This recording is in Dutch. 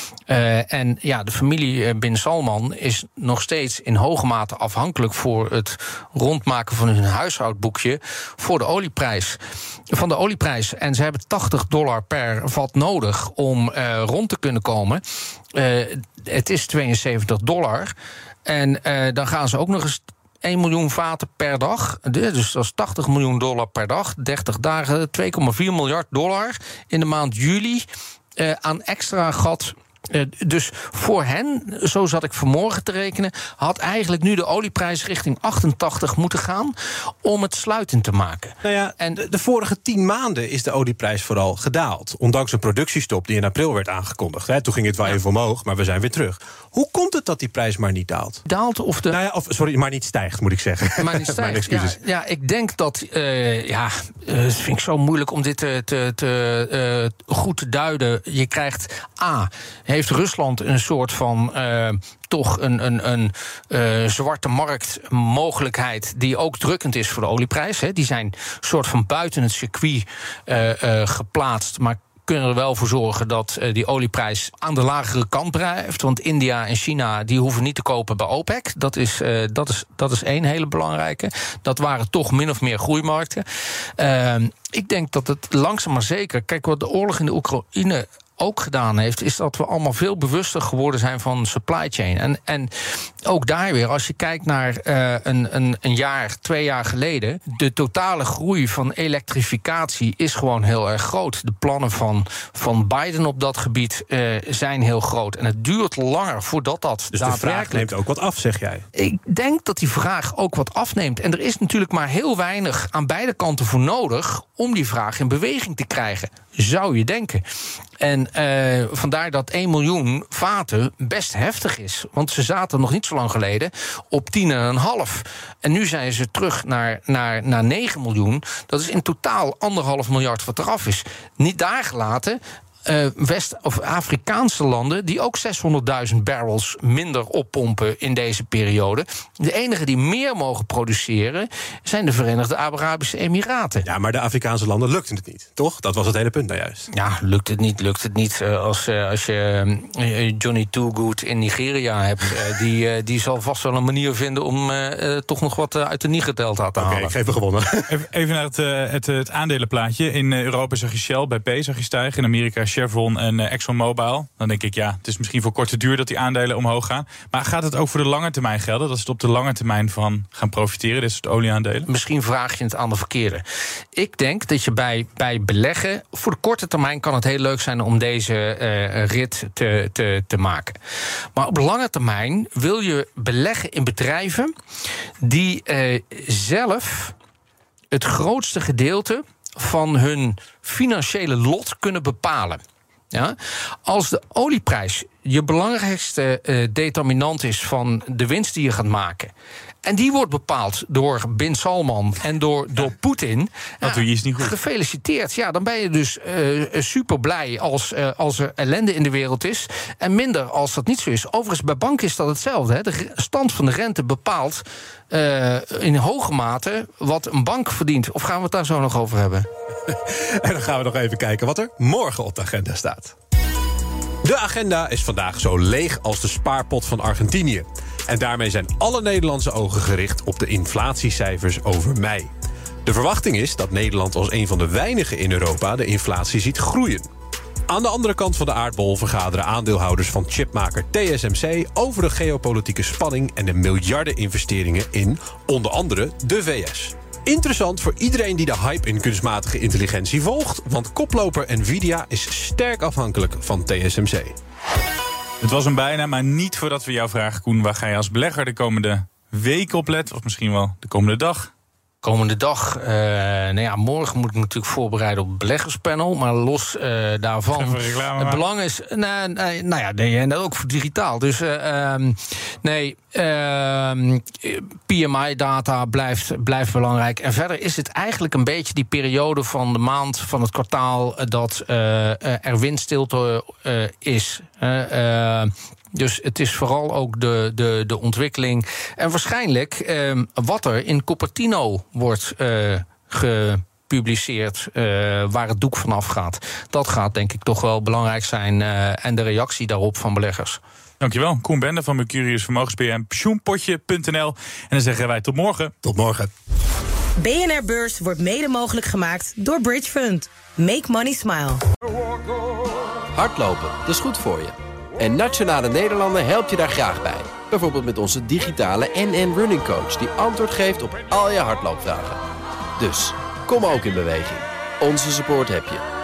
Eh, en ja, de familie eh, Bin Salman is nog steeds in hoge mate afhankelijk voor het rondmaken van hun huishoudboekje voor de olieprijs. Van de olieprijs. En ze hebben 80 dollar per vat nodig om eh, rond te kunnen komen. Het is 72 dollar. En dan gaan ze ook nog eens 1 miljoen vaten per dag. Dus dat is 80 miljoen dollar per dag. 30 dagen, 2,4 miljard dollar in de maand juli aan extra gat. Eh, dus voor hen, zo zat ik vanmorgen te rekenen, had eigenlijk nu de olieprijs richting 88 moeten gaan om het sluitend te maken. Nou ja, En- de, de vorige tien maanden is de olieprijs vooral gedaald. Ondanks een productiestop die in april werd aangekondigd. Hè. Toen ging het wel even omhoog, maar we zijn weer terug. Hoe komt het dat die prijs maar niet daalt? Daalt of de. Nou ja, of, sorry, maar niet stijgt, moet ik zeggen. Maar niet stijgt. Ja, excuses. ja, ik denk dat. eh, ja, het vind ik zo moeilijk om dit te, te, te, goed te duiden. Je krijgt. A. Heeft Rusland een soort van. eh, toch een, een, een eh, zwarte marktmogelijkheid. die ook drukkend is voor de olieprijs. Hè. Die zijn soort van buiten het circuit eh, geplaatst. maar kunnen er wel voor zorgen dat die olieprijs aan de lagere kant blijft. Want India en China die hoeven niet te kopen bij OPEC. Dat is, dat is, dat is één hele belangrijke. Dat waren toch min of meer groeimarkten. Ehm, ik denk dat het langzaam maar zeker. Kijk, wat de oorlog in de Oekraïne ook gedaan heeft, is dat we allemaal veel bewuster geworden zijn van supply chain. En, en ook daar weer, als je kijkt naar eh, een, een, een jaar, twee jaar geleden, de totale groei van elektrificatie is gewoon heel erg groot. De plannen van, van Biden op dat gebied eh, zijn heel groot. En het duurt langer voordat dat Dus de vraag daadwerkelijk neemt ook wat af, zeg jij. ik denk dat die vraag ook wat afneemt. En er is natuurlijk maar heel weinig aan beide kanten voor nodig om die vraag in beweging te krijgen. Zou je denken. En eh, vandaar dat 1 miljoen vaten best heftig is. Want ze zaten nog niet zo lang geleden op 10,5. En nu zijn ze terug naar, naar, naar 9 miljoen. Dat is in totaal anderhalf miljard wat eraf is. Niet daar gelaten eh, West- of Afrikaanse landen die ook 600.000 barrels minder oppompen in deze periode. De enige die meer mogen produceren zijn de Verenigde Arabische Emiraten. Ja, maar de Afrikaanse landen lukte het niet, toch? Dat was het hele punt nou juist. Ja, lukt het niet, lukt het niet. Eh, Als, eh, als je eh, Johnny Too Good in Nigeria hebt, die, eh, die zal vast wel een manier vinden om eh, eh, toch nog wat uit de Niger-delta te Oké, halen. ik geef hem gewonnen. Even, naar het, eh, het, het aandelenplaatje. In Europa zag je Shell, BP zag je stijgen. In Amerika Chevron en eh, ExxonMobil. Dan denk ik, ja, het is misschien voor korte duur dat die aandelen omhoog gaan. Maar gaat het ook voor de lange termijn gelden? Dat ze op de lange termijn van gaan profiteren, dit soort olieaandelen? Misschien vraag je het aan de verkeerde. Ik denk dat je bij, bij beleggen. Voor de korte termijn kan het heel leuk zijn om deze eh, rit te, te, te maken. Maar op lange termijn wil je beleggen in bedrijven die eh, zelf het grootste gedeelte van hun financiële lot kunnen bepalen. Ja? Als de olieprijs je belangrijkste eh, determinant is van de winst die je gaat maken. En die wordt bepaald door Bin Salman en door, door Poetin. Dat doe je iets niet goed. Gefeliciteerd. Ja, dan ben je dus eh super blij als, eh, als er ellende in de wereld is. En minder als dat niet zo is. Overigens, bij banken is dat hetzelfde. Hè. De stand van de rente bepaalt eh, in hoge mate wat een bank verdient. Of gaan we het daar zo nog over hebben? En dan gaan we nog even kijken wat er morgen op de agenda staat. De agenda is vandaag zo leeg als de spaarpot van Argentinië. En daarmee zijn alle Nederlandse ogen gericht op de inflatiecijfers over mei. De verwachting is dat Nederland als een van de weinigen in Europa de inflatie ziet groeien. Aan de andere kant van de aardbol vergaderen aandeelhouders van chipmaker TSMC over de geopolitieke spanning en de miljardeninvesteringen in onder andere de VS. Interessant voor iedereen die de hype in kunstmatige intelligentie volgt, want koploper Nvidia is sterk afhankelijk van TSMC. Het was een bijna, maar niet voordat we jou vragen, Koen. Waar ga je als belegger de komende week op letten? Of misschien wel de komende dag? Komende dag, uh, nou ja, morgen moet ik natuurlijk voorbereiden op het beleggerspanel. Maar los uh, daarvan. Het belang is. Nou, nou, ja, nee, en ook voor digitaal. Dus uh, um, nee, uh, PMI-data blijft, blijft belangrijk. En verder is het eigenlijk een beetje die periode van de maand van het kwartaal dat er windstilte is. Dus het is vooral ook de, de, de ontwikkeling. En waarschijnlijk eh, wat er in Cupertino wordt eh, gepubliceerd, uh, waar het doek vanaf gaat. Dat gaat denk ik toch wel belangrijk zijn. Uh, en de reactie daarop van beleggers. Dankjewel, Koen Bende van Mercurius Vermogensbeheer en pensioenpotje.nl. En dan zeggen wij tot morgen. Tot morgen. BNR Beurs wordt mede mogelijk gemaakt door Bridge Fund. Make money smile. Hardlopen, dat is goed voor je. En Nationale Nederlanden helpt je daar graag bij. Bijvoorbeeld met onze digitale NN Running Coach... die antwoord geeft op al je hardloopvragen. Dus, kom ook in beweging. Onze support heb je.